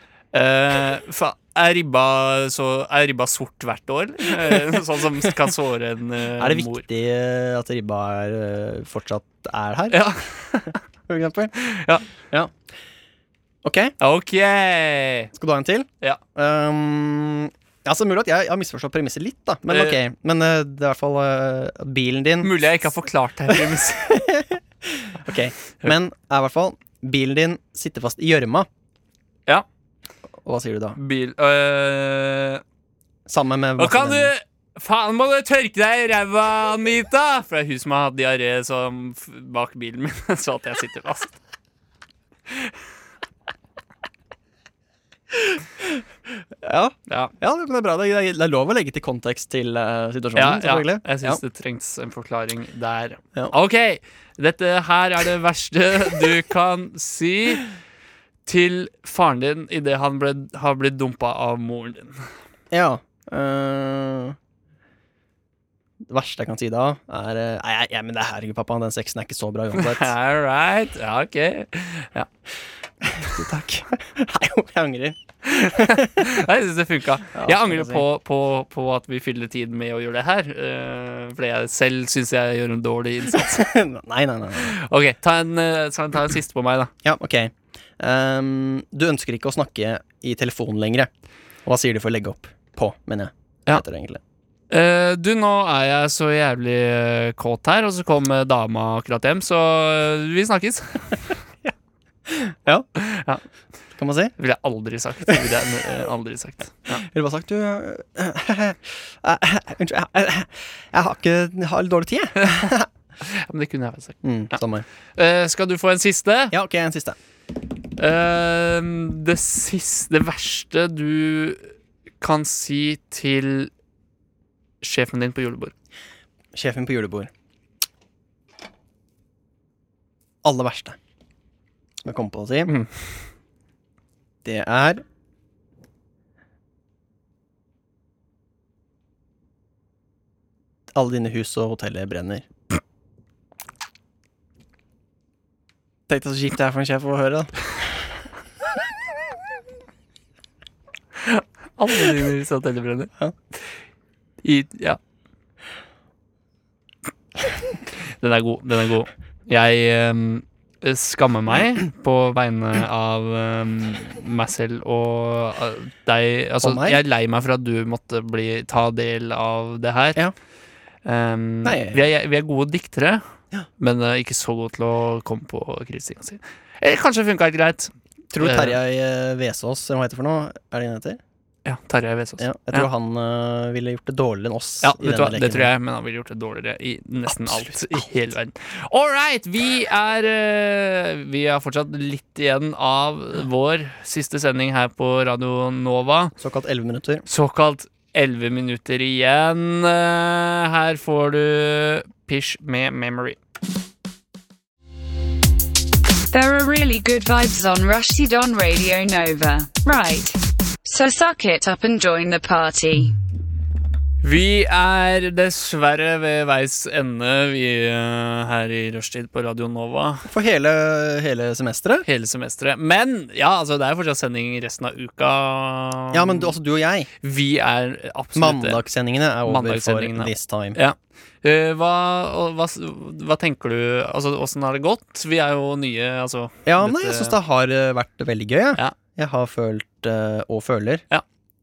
eh, fa, er, ribba så, er ribba sort hvert år? eller? Eh, sånn som kan såre en eh, Er det mor. viktig eh, at ribba er, eh, fortsatt er her, Ja, for eksempel? Ja. ja. Ok, OK! skal du ha en til? Ja. Um, ja, så mulig at jeg har misforstått premisset litt, da. Men ok, men eh, det er i hvert fall eh, bilen din Mulig jeg ikke har forklart det. her, Remus. Ok, men er i hvert fall bilen din sitter fast i gjørma. Ja. Og hva sier du da? Bil eh, Sammen med Og masse kan du venner. Faen, må du tørke deg i ræva, Anita! For det er hun som har hatt diaré som f- bak bilen min, så at jeg sitter fast. Ja, Ja, ja men det er bra. Det er, det er lov å legge til kontekst til eh, ja, ja. situasjonen, selvfølgelig. jeg syns det trengs en forklaring der. Ja. OK, dette her er det verste du kan si til faren din idet han ble, har blitt dumpa av moren din. Ja. øh, det verste jeg kan si da, er øh, Nei, jeg- jeg- men det er herregud, pappa, den sexen er ikke så bra uansett. All right. Ja, OK. Takk. Nei, jo, jeg angrer. Nei, Jeg syns det funka. Jeg skal angrer jeg si. på, på, på at vi fyller tiden med å gjøre det her. eh, fordi jeg selv syns jeg gjør en dårlig innsats. Nei, nei, nei. nei. OK, ta en, eh, ta en, ta en siste på meg, da. Ja, ok. Ehm, du ønsker ikke å snakke i telefon lenger. Hva sier du for å legge opp på, mener jeg. Ja. Heter det egentlig. Eh, du, nå er jeg så jævlig eh, kåt her, og så kom eh, dama akkurat hjem, så eh, vi snakkes. Kan man si? Det ville jeg aldri sagt. Det ville jeg eh, aldri sagt. Ja. Ville bare sagt du øh, Unnskyld, jeg, jeg, jeg har ikke jeg har litt dårlig tid, jeg. Men det kunne jeg vel sagt. Mm, Stemmer. Eh, skal du få en siste? Ja, ok, en siste. Eh, det siste Det verste du kan si til sjefen din på julebord. Sjefen på julebord. Aller verste som jeg kom på å si, Mm. det er Alle dine hus og hoteller brenner. Tenk deg så kjipt det er for en sjef å høre. da Alle dine hus og hotellbrenner. Ja. I, ja. Den er god. Den er god. Jeg ehm, skammer meg på vegne av ehm, meg selv og eh, deg. Altså, Og meg? jeg er lei meg for at du måtte bli, ta del av det her. Ja. Ehm, Nei. vi, er, vi er gode diktere, Ja. men eh, ikke så gode til å komme på kritistinga si. Eller kanskje funka helt greit. Tror du Eh. Terjei eh, Vesaas, eller hva heter det for noe? Er det det han heter? Ja, Tarjei Vesaas. Ja, jeg tror han eh, ville gjort det dårligere enn oss. Ja, i vet du denne hva, det leken. tror jeg, men han ville gjort det dårligere i nesten Absolutt alt i hele verden. All right, vi er eh, Vi har fortsatt litt igjen av vår siste sending her på Radio Nova. Såkalt 11 minutter. Såkalt 11 minutter igjen. Eh, Her får du Pish med Memory. There are really good vibes on Rushdie on Radio Nova, right? So suck it up and join the party. Vi er dessverre ved veis ende, vi eh, her i rushtid på Radio Nova. For hele, hele semesteret. Hele semesteret. Men ja, altså, det er jo fortsatt sending resten av uka. Ja, men du, også du og jeg. Vi er absolutt det. Mandagssendingene er over Mandagssendingene. for this time. Ja. Eh, hva, og hva, s- hva tenker du Altså, åssen har det gått? Vi er jo nye, altså. Ja, nei, dette- jeg syns det har eh, vært veldig gøy. jeg. Ja. Jeg har følt, eh, og føler, Ja.